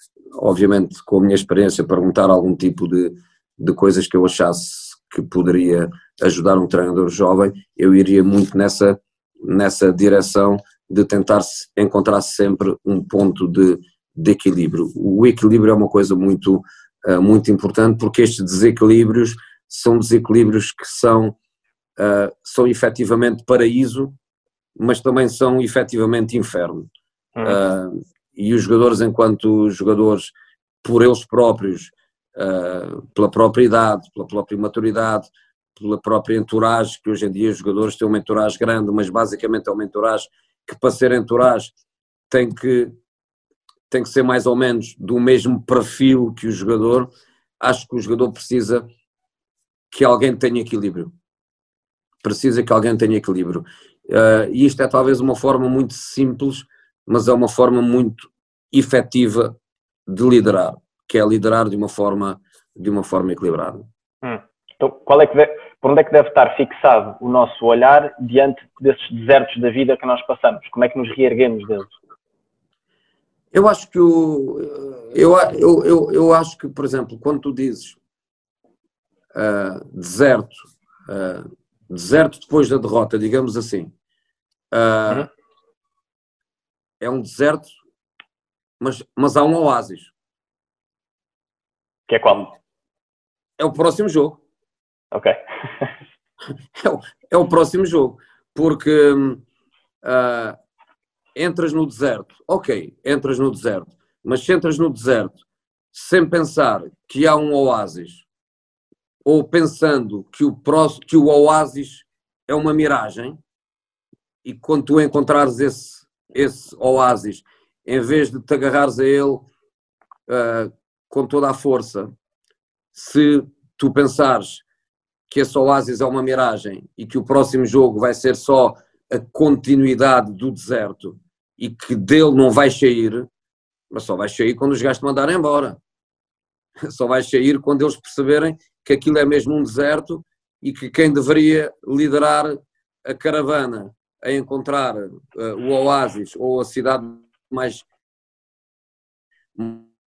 obviamente, com a minha experiência, perguntar algum tipo de, de coisas que eu achasse que poderia ajudar um treinador jovem, eu iria muito nessa, nessa direção de tentar encontrar sempre um ponto de, de equilíbrio. O equilíbrio é uma coisa muito, eh, muito importante porque estes desequilíbrios são desequilíbrios que são, uh, são efetivamente paraíso, mas também são efetivamente inferno. Uh, e os jogadores, enquanto jogadores, por eles próprios, uh, pela própria idade, pela própria maturidade, pela própria entourage, que hoje em dia os jogadores têm uma entourage grande, mas basicamente é uma entourage que para ser entourage tem que, tem que ser mais ou menos do mesmo perfil que o jogador, acho que o jogador precisa que alguém tenha equilíbrio. Precisa que alguém tenha equilíbrio. Uh, e isto é talvez uma forma muito simples, mas é uma forma muito efetiva de liderar, que é liderar de uma forma, de uma forma equilibrada. Hum. Então, qual é que deve, por onde é que deve estar fixado o nosso olhar diante desses desertos da vida que nós passamos? Como é que nos reerguemos deles? Eu acho que o, eu, eu, eu, eu acho que, por exemplo, quando tu dizes uh, deserto, uh, deserto depois da derrota, digamos assim. Uh, uhum. É um deserto mas, mas há um oásis. Que é qual? É o próximo jogo. Ok. é, o, é o próximo jogo. Porque uh, entras no deserto, ok, entras no deserto, mas se entras no deserto sem pensar que há um oásis, ou pensando que o, próximo, que o oásis é uma miragem, e quando tu encontrares esse, esse oásis, em vez de te agarrares a ele uh, com toda a força, se tu pensares que esse oásis é uma miragem e que o próximo jogo vai ser só a continuidade do deserto e que dele não vai sair, mas só vai sair quando os gajos te mandarem embora. Só vai sair quando eles perceberem que aquilo é mesmo um deserto e que quem deveria liderar a caravana a encontrar uh, o oásis ou a cidade mais,